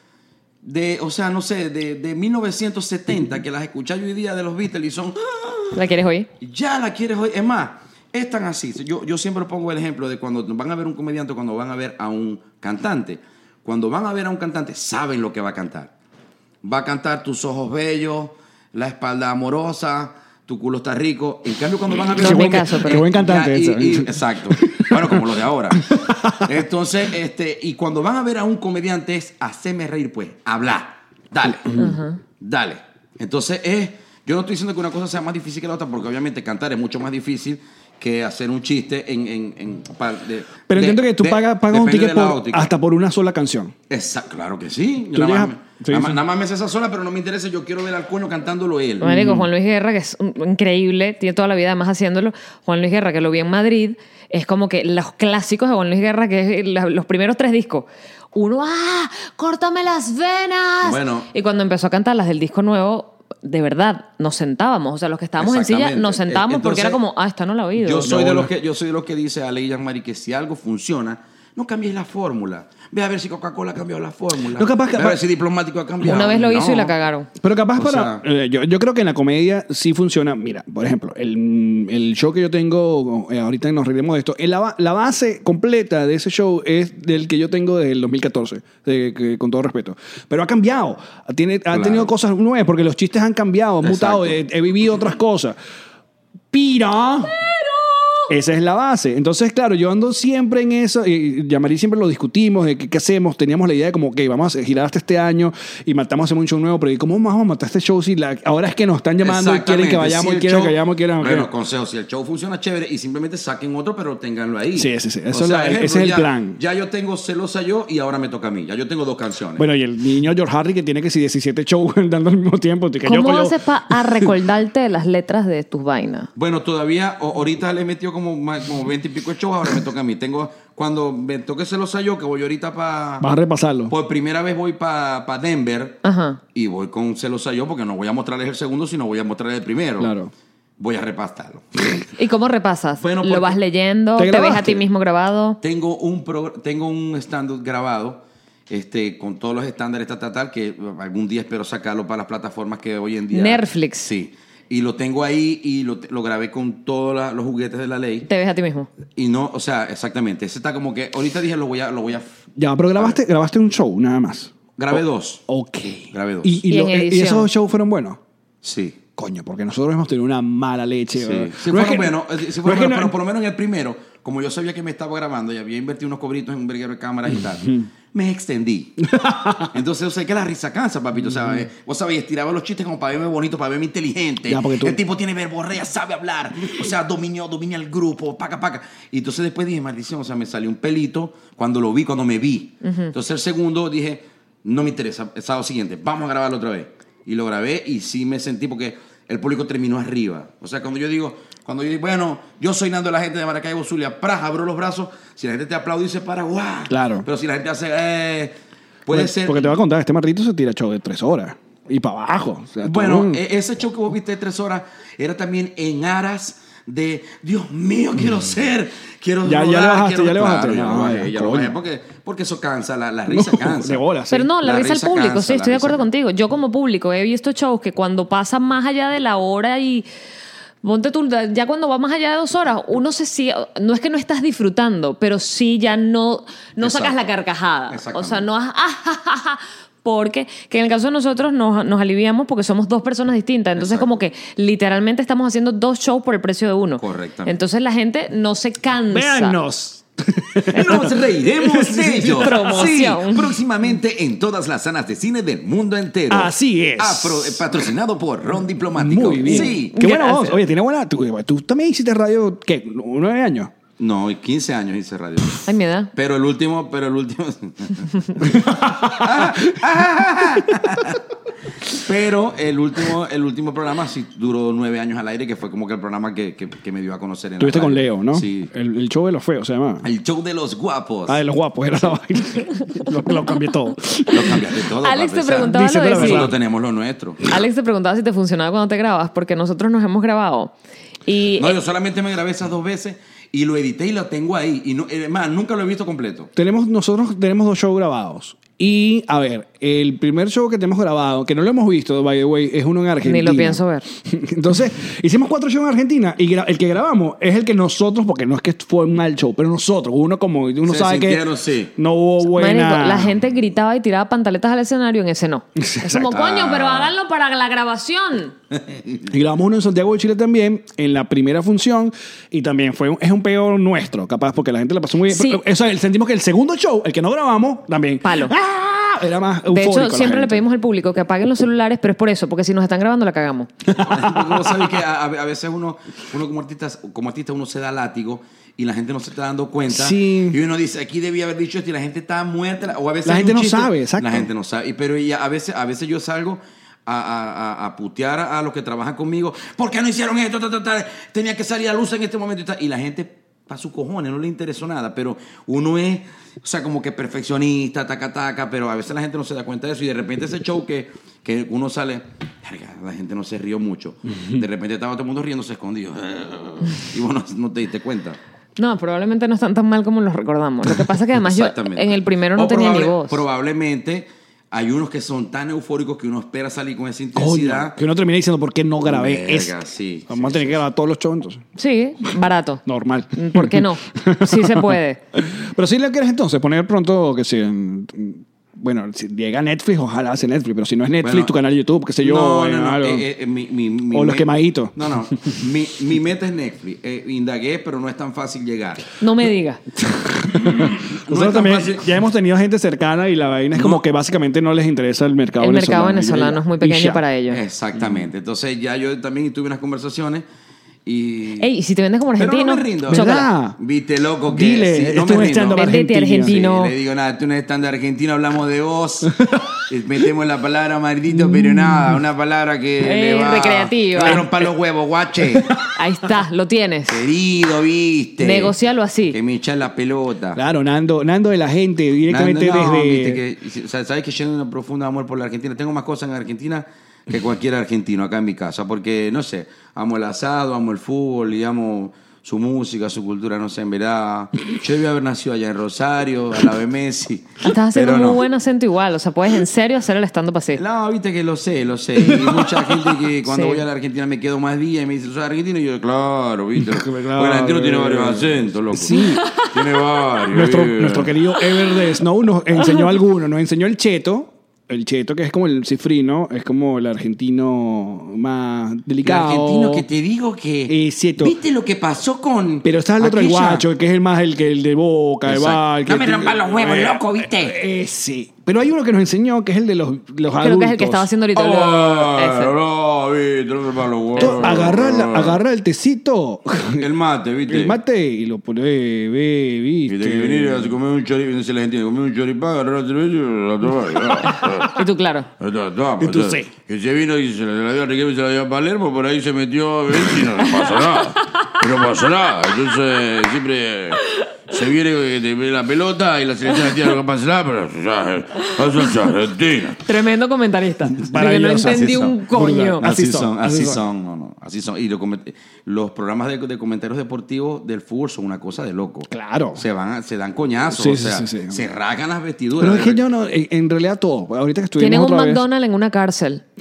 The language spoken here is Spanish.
de, o sea, no sé, de, de 1970 que las escuchas hoy día de los Beatles y son... "Ah, ¿La quieres oír? Ya la quieres hoy. Es más, es tan así. Yo, yo siempre pongo el ejemplo de cuando van a ver un comediante, cuando van a ver a un cantante. Cuando van a ver a un cantante, saben lo que va a cantar. Va a cantar tus ojos bellos, la espalda amorosa, tu culo está rico. En cambio, cuando van a ver No a es un mi caso, pero- Qué buen cantante Ya, y- ese. y- exacto. Bueno, como los de ahora. Entonces, este, y cuando van a ver a un comediante es haceme reír, pues, habla. Dale. Dale. Entonces es. Yo no estoy diciendo que una cosa sea más difícil que la otra, porque obviamente cantar es mucho más difícil que hacer un chiste en. en- en- pa- de- Pero de- entiendo que tú de- pagas, pagas un depende ticket de la por- óptica. hasta por una sola canción. Exacto, claro que sí. Tú Nada más, llegas- me- sí, nada, más- sí. nada más me hace esa sola, pero no me interesa. Yo quiero ver al cuño cantándolo él. Marico, Juan Luis Guerra, que es un- increíble, tiene toda la vida además haciéndolo. Juan Luis Guerra, que lo vi en Madrid, es como que los clásicos de Juan Luis Guerra, que es la- los primeros tres discos. Uno, ¡ah! ¡Córtame las venas! Bueno. Y cuando empezó a cantar las del disco nuevo, de verdad, nos sentábamos. O sea, los que estábamos en silla, Exactamente. nos sentábamos Eh, porque entonces, era como, ah, esta no la he oído. Yo soy, No, de no. los que, yo soy de los que dice Ale y Jean-Marie que si algo funciona, no cambies la fórmula. Ve a ver si Coca-Cola ha cambiado la fórmula. No, capaz que- Ve a ver si Diplomático ha cambiado. Una vez lo hizo No. y la cagaron. Pero capaz O para. eh, yo, yo creo que en la comedia sí funciona. Mira, por ejemplo, el, el show que yo tengo, eh, ahorita nos reiremos de esto. eh, la, ba- la base completa de ese show es del que yo tengo desde el 2014, de- que- con todo respeto. Pero ha cambiado. Tiene, ha Claro. tenido cosas nuevas porque los chistes han cambiado, han mutado, eh, Exacto. he, vivido otras cosas. Pira. Esa es la base. Entonces, claro, yo ando siempre en eso. Y Yamari siempre lo discutimos, de qué, qué hacemos. Teníamos la idea de como, ok, vamos a hacer- girar hasta este año y matamos, hacemos un show nuevo. Pero ¿y ¿cómo vamos a matar este show si la- ahora es que nos están llamando y quieren que Exactamente. vayamos Si y el quieren show- que vayamos y quieren que Bueno, consejo, si el show funciona chévere y simplemente saquen otro, pero ténganlo ahí. Sí, sí, sí. O Eso es la- ese es el ya- plan. Ya yo tengo celosa yo y ahora me toca a mí. Ya yo tengo dos canciones. Bueno, y el niño George Harry que tiene que si 17 shows dando al mismo tiempo. Que yo, ¿Cómo coño- haces para recordarte las letras de tus vainas? Bueno, todavía, o- ahorita le he metido como, ma- como 20 y pico de shows, ahora me toca a mí. Tengo, cuando me toque celosa yo, que voy ahorita para... Vas a repasarlo. Por primera vez voy para Denver Ajá. y voy con celosa yo porque no voy a mostrarles el segundo, sino voy a mostrarles el primero. Claro. voy a repasarlo. ¿Y cómo repasas? Bueno, ¿Lo porque- vas leyendo? ¿Te ¿Te, ves a grabaste? ti mismo grabado? Tengo un progr- tengo un stand-up grabado este, con todos los estándares tal, tal, tal, que algún día espero sacarlo para las plataformas que hoy en día... Netflix. Sí. Y lo tengo ahí y lo, lo grabé con todos la- los juguetes de la ley. ¿Te ves a ti mismo? Y no, o sea, exactamente. Ese está como que... Ahorita dije, lo voy a... Lo voy a Ya, pero grabaste, grabaste un show nada más. grabé dos. Ok. Grabé dos. Y, y Y lo- eh, en y edición. esos shows fueron buenos. Sí. Coño, porque nosotros hemos tenido una mala leche. Sí, ¿verdad? Sí No es fueron que- buenos, eh, sí no fueron es que buenos, no- pero por lo menos en el primero, como yo sabía que me estaba grabando y había invertido unos cobritos en un verguero de cámaras y tal, me extendí. Entonces, yo sé que la risa cansa, papito, ¿sabes? Vos sabés, estiraba los chistes como para verme bonito, para verme inteligente. Ya, porque tú- El tipo tiene verborrea, sabe hablar, o sea, dominó, domina el grupo, paca, paca. Y entonces después dije, maldición, o sea, me salió un pelito cuando lo vi, cuando me vi. Entonces, el segundo dije, no me interesa, el sábado siguiente, vamos a grabarlo otra vez. Y lo grabé y sí me sentí porque el público terminó arriba. O sea, cuando yo digo, cuando yo digo, bueno, yo soy Nando de la gente de Maracaibo, Zulia, pras, abro los brazos, si la gente te aplaude y se para, guau. Claro. Pero si la gente hace, eh, puede porque, ser. Porque te voy a contar, este martito se tira show de tres horas. Y para abajo. O sea, tú- bueno, e- ese show que vos viste de tres horas era también en aras de, Dios mío, quiero ser, quiero Mm. Ya- ya le rodar, bajaste, quiero- ya le bajaste. Claro, ya lo Ay, bajé, ya lo coño. bajé, porque, porque eso cansa, la, la No, risa cansa. de bola, sí. Pero no, la, Ah, La risa al risa público, cansa, sí, la estoy de acuerdo risa contigo. Yo como público he visto shows que cuando pasan más allá de la hora y... Ponte tú, ya cuando va más allá de dos horas, uno se sigue, no es que no estás disfrutando, pero sí ya no, no sacas Exacto. la carcajada. O sea, Exactamente. no has... ah, ja, ja, ja, porque, que en el caso de nosotros nos, nos aliviamos porque somos dos personas distintas. Entonces, Exacto. como que literalmente estamos haciendo dos shows por el precio de uno. Correctamente. Entonces, la gente no se cansa. Véannos. Nos reiremos de ellos. Promoción. Sí, próximamente en todas las salas de cine del mundo entero. Así es. Apro- eh, patrocinado por Ron Diplomático. Muy bien. Sí. Qué buena Gracias. voz. Oye, tiene buena. Tú, tú también hiciste radio, ¿qué? ¿Nueve años? No, y 15 años hice radio. Ay, mi edad. Pero el último, pero el último. pero el último, el último programa sí duró nueve años al aire, que fue como que el programa que, que- que me dio a conocer en la Tuviste con radio. Leo, ¿no? Sí. El, el show de los feos se llamaba. El show de los guapos. Ah, de los guapos, era la vaina. lo, lo cambié todo. Lo cambiaste todo. Alex papi, te o sea, preguntaba Dice lo que de la si- verdad. Solo tenemos lo nuestro. Alex te preguntaba si te funcionaba cuando te grabas, porque nosotros nos hemos grabado. Y No, eh, yo solamente me grabé esas dos veces y lo edité y lo tengo ahí. Y no, además, nunca lo he visto completo. Tenemos, nosotros tenemos dos shows grabados. Y, a ver, el primer show que tenemos grabado, que no lo hemos visto, by the way, es uno en Argentina. Ni lo pienso ver. Entonces, hicimos cuatro shows en Argentina y gra- el que grabamos es el que nosotros, porque no es que fue un mal show, pero nosotros, uno como, uno Se sabe que sintieron, sí. no hubo buena... marico, la gente gritaba y tiraba pantaletas al escenario, en ese no. Es como, coño, pero háganlo para la grabación. Y grabamos uno en Santiago de Chile también, en la primera función, y también fue un- es un peo nuestro, capaz, porque la gente la pasó muy bien. Sí. Pero, eso, es, sentimos que el segundo show, el que no grabamos, también. Palo. ¡ah! Era más De eufórico hecho, la siempre le gente. pedimos al público que apaguen los celulares, pero es por eso, porque si nos están grabando la cagamos. Porque vos sabés que a, a- a veces uno, uno como, artista, como artista uno se da látigo y la gente no se está dando cuenta. Sí. Y uno dice, aquí debía haber dicho esto y la gente está muerta. O a veces La hay gente un no chiste- sabe, exacto. La gente no sabe. Y- Pero y a, a veces, a veces yo salgo a, a- a- a putear a, a los que trabajan conmigo. ¿Por qué no hicieron esto? Ta, ta, ta. Tenía que salir a luz en este momento. Y, tal. Y la gente para su cojones, no le interesó nada, pero uno es, o sea, como que perfeccionista, taca, taca, pero a veces la gente no se da cuenta de eso y de repente ese show que, que uno sale, "Verga, la gente no se rió mucho, de repente estaba todo el mundo riéndose escondido y vos no, no te diste cuenta. No, probablemente no están tan mal como los recordamos. Lo que pasa es que además yo Exactamente. en el primero no O tenía ni probable- voz. Probablemente hay unos que son tan eufóricos que uno espera salir con esa Coño, intensidad. que uno termina diciendo, ¿por qué no grabé Verga, esto? sí, Vamos a tener que grabar todos los shows entonces. Sí, barato. Normal. ¿Por qué no? Sí se puede. Pero si le quieres entonces poner pronto que si en- bueno, si llega Netflix, ojalá hace Netflix, pero si no es Netflix, Bueno, tu canal de YouTube, qué sé yo, No, bueno, no, no. algo. eh, eh, mi- mi- mi O los me- quemaditos. No, no. Mi, mi meta es Netflix. Eh, indagué, pero no es tan fácil llegar. No me digas. No Nosotros es tan también fácil. ya hemos tenido gente cercana y la vaina es como que básicamente no les interesa el mercado El venezolano. mercado venezolano es muy Y ya. pequeño para ellos. Exactamente. Entonces ya yo también tuve unas conversaciones y... Ey, y si te vendes como pero argentino, no me rindo. chócala. ¿Verdad? Viste, loco, que... Dile, sí, esto es un stand-up Vendete, Sí, argentino. le digo, nada, tú no estás de argentino, hablamos de vos. Eh, Metemos la palabra maldito, pero nada, una palabra que. Ey, le va- Mm. recreativa. le va a romper los huevos, guache. Ahí está, lo tienes. Querido, viste. Negocialo así. Que me echas la pelota. Claro, Nando, Nando de la gente, directamente Nando, no, desde... viste que- o sea, sabes que yo tengo un profundo amor por la Argentina. Tengo más cosas en Argentina que cualquier argentino acá en mi casa, porque no sé, amo el asado, amo el fútbol y amo su música, su cultura, no sé, en verdad. Yo debía haber nacido allá en Rosario, a la de Messi. Estás haciendo pero un no. muy buen acento igual. O sea, puedes en serio hacer el stand-up así. No, viste que lo sé, lo sé. Y mucha gente que cuando Sí. voy a la Argentina me quedo más días y me dice, ¿sos argentino? Y yo, claro, viste. Porque el Claro, argentino tiene varios eh. acentos, loco. Sí. Tiene varios. Nuestro, eh. nuestro querido Ever de Snow nos enseñó Ah. alguno, nos enseñó el cheto. El cheto, que es como el cifrino, es como el argentino más El delicado. argentino que te digo que. Es cierto. ¿Viste lo que pasó con. Pero está el otro, el aquella? guacho, que es el más el que el de boca, el Exacto. bar, que- No me rompas los huevos, Eh, loco, ¿viste? eh, sí. Pero hay uno que nos enseñó que es el de los, los adultos. Oh. Creo que es el que estaba haciendo ahorita. eh, Ay, Ese. Ah, no, viste, no me rompas los Tú huevos. Agarra, Ah. la- agarra el tecito, El mate, viste. el mate y lo pone, ve, Y de que venir a viste. comer un choripán, dice la gente, comer un choripán, agarrar la cerveza y la tomar. Y tú, claro. La to- toma, Y tú entonces, sí. Que se vino y se la, la dio a Riquelme y se la dio a Palermo, por ahí se metió a ver y no, no pasó nada. Y No pasó nada. Entonces siempre se viene eh, te viene la pelota y la selección argentina no pasa nada, pero ya, eso es Argentina. Tremendo comentarista. Porque no Maravilloso. entendí Así son. un coño. Así son, así no, no, así son. Y lo coment- los programas de, de comentarios deportivos del fútbol son una cosa de loco. Claro. van, a- se dan coñazos, Sí, sí, sí, sí. rasgan las vestiduras. Pero es que yo no, en, en realidad todo. Ahorita que estuvimos Tienen un otra vez- McDonald's en una cárcel.